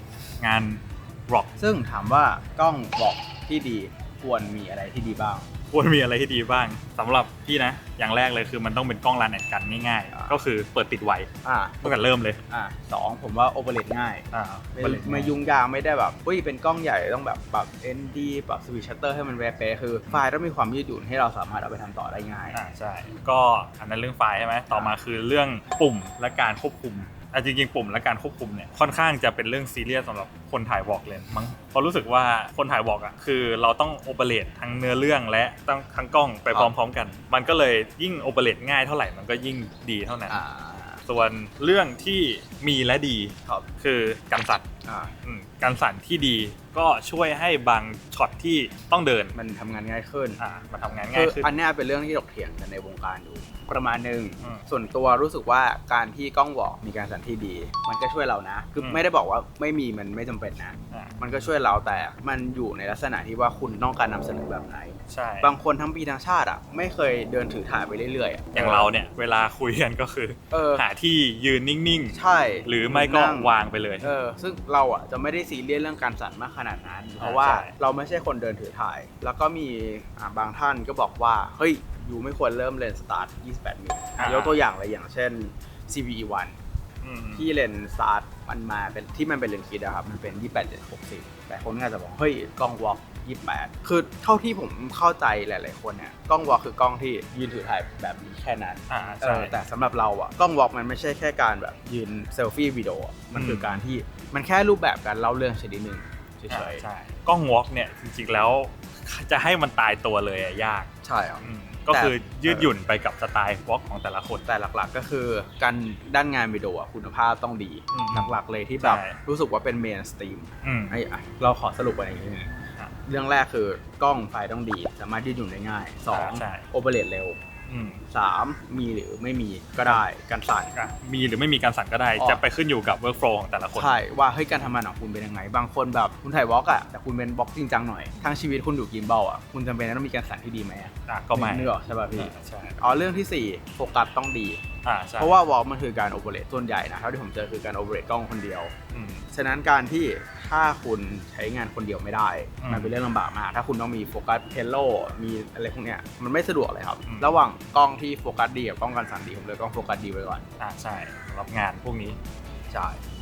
งานบล็อกซึ่งถามว่ากล้องบอกที่ดีควรมีอะไรที่ดีบ้าง ควรมีอะไรที่ดีบ้างสำหรับพี่นะ อย่างแรกเลยคือมันต้องเป็นกล้องรันแอนกันง่ายอ่า ๆ ก็คือเปิดปิดไวอ่าตั้งแต่เริ่มเลยอ่าสองผมว่าโอเปเรตง่าย อ่าไม่เปิดเลยไม่ยุ่งยากไม่ได้แบบอุ้ยเป็นกล้องใหญ่ต้องแบบปรับ ND ปรับสวิตชัตเตอร์ให้มันแวร์เป๊ะคือไฟล์ต้องมีความยืดหยุ่นให้เราสามารถเอาไปทำต่อได้ง่าย อ่าใช่ก็อันนั้นเรื่องไฟล์ใช่ไหมต่อมาคือเรื่องปุ่มและการควบคุม อะจริงๆปุ่มและการควบคุมเนี่ยค่อนข้างจะเป็นเรื่องซีเรียสสำหรับคนถ่ายวอล์กเลยมั้งเพราะรู้สึกว่าคนถ่ายวอล์กอะคือเราต้องโอเปเรตทั้งเนื้อเรื่องและต้องทั้งกล้องไปครับพร้อมๆกัน มันก็เลยยิ่งโอเปเรตง่ายเท่าไหร่มันก็ยิ่งดีเท่านั้นอ่าส่วนเรื่องที่มีและดีครับคือการสั่นอ่าอืม การสั่นที่ดีก็ช่วยให้บางช็อตที่ต้องเดินมันทำงานง่ายขึ้นอ่ามาทำงานคืง่ายอขึ้นอันเนี้ยเป็นเรื่องที่ถกเถียงกันในวงการอยู่ประมาณหนึ่งอืมส่วนตัวรู้สึกว่าการที่กล้องวอล์กมีการสั่นที่ดี มันก็ช่วยเรานะ คืออมไม่ได้บอกว่าไม่มีมันไม่จำเป็นนะอ่ามันก็ช่วยเราแต่มันอยู่ในลักษณะที่ว่าคุณต้องการนำเสนอแบบไหนใช่บางคนทั้งปีทั้งชาติอะไม่เคยเดินถือถ่ายไปเรื่อยๆอะอย่างเราเนี่ยเวลาคุยกันก็คือเออหาที่ยืนนิ่งใช่ๆหรือไม่ก็นั่งวางไปเลยเออซึ่งเราอะจะไม่ได้ซีเรียสเรื่องการสั่นมากขนาดนั้น เพราะว่าใช่ เราไม่ใช่คนเดินถือถ่าย แล้วก็มีอ่าบางท่านก็บอกว่า เฮ้ยยูไม่ควรเริ่มเลนสตาร์ท 28 มิลยกตัวอย่างเลยอย่างเช่น CVE 1 อืม ที่เลนสตาร์ท มันมาเป็นที่มันเป็นเลนคิดอะครับมันเป็น 28 760 แต่คนก็อาจจะบอกเฮ้ยกล้องวอล์ก28 คือเท่าที่ผมเข้าใจหลาย ๆ คนเนี่ยกล้องวอล์กคือกล้องที่ยืนถือถ่ายแบบนี้แค่นั้นอ่าเอใช่อแต่สำหรับเราอะกล้องวอล์กมันไม่ใช่แค่การแบบยืนเซลฟี่วิดีโออะมันคือการที่มันแค่รูปแบบการเล่าเรื่องชนิดหนึ่งเฉอ่ายใช่กล้องวอล์กเนี่ยจริงๆแล้วจะให้มันตายตัวเลยอะยากๆใช่ครับ อืม ก็แต่คือยืดหยุ่นไปกับสไตล์วอล์กของแต่ละคน แต่หลักๆก็คือการด้านงานวิดีโออะคุณภาพต้องดีอืมหลักๆเลยที่แบบใช่รู้สึกว่าเป็นเมนสตรีมอืมไอ้อะเราขอสรุปกันอย่างนี้หนึงอะเรื่องแรกคือกล้องไฟล์ต้องดี สามารถยืดหยุ่นได้ง่ายอ่าใช่2โอเปเรตเร็ว อืม3มีหรือไม่มีก็ได้การสั่น อะมีหรือไม่มีการสั่นก็ได้ อ๋อ จะไปขึ้นอยู่กับ workflow ของแต่ละคน ใช่ว่าเฮ้ยการทำงานของคุณเป็นยังไง บางคนแบบคุณถ่ายวอล์กอะแต่คุณเป็นบล็อกจริงจังหน่อยทั้งชีวิตคุณอยู่กิมเบลอะคุณจำเป็นต้องมีการสั่นที่ดีไหมอะอะก็ไม่นึกออกใช่ป่ะพี่อ่าใช่ อ๋อเรื่องที่4โฟกัสต้องดี อ่าใช่เพราะว่าวอล์กมันคือการโอเปเรตส่วนใหญ่นะเท่าที่ผมเจอคือการโอเปเรตกล้องคนเดียว อืม ฉะนั้นการที่ถ้าคุณใช้งานคนเดียวไม่ได้ อืมมันเป็นเรื่องลำบากมาก ถ้าคุณต้องมีโฟกัสเทโลมีอะไรพวกเนี้ยมันไม่สะดวกเลยครับ อืม ระหว่างกล้องที่โฟกัสดีกับกล้องกันสั่นดีผมเลยกล้องโฟกัสดีไว้ก่อน อ่าใช่รับงานพวกนี้ ใช่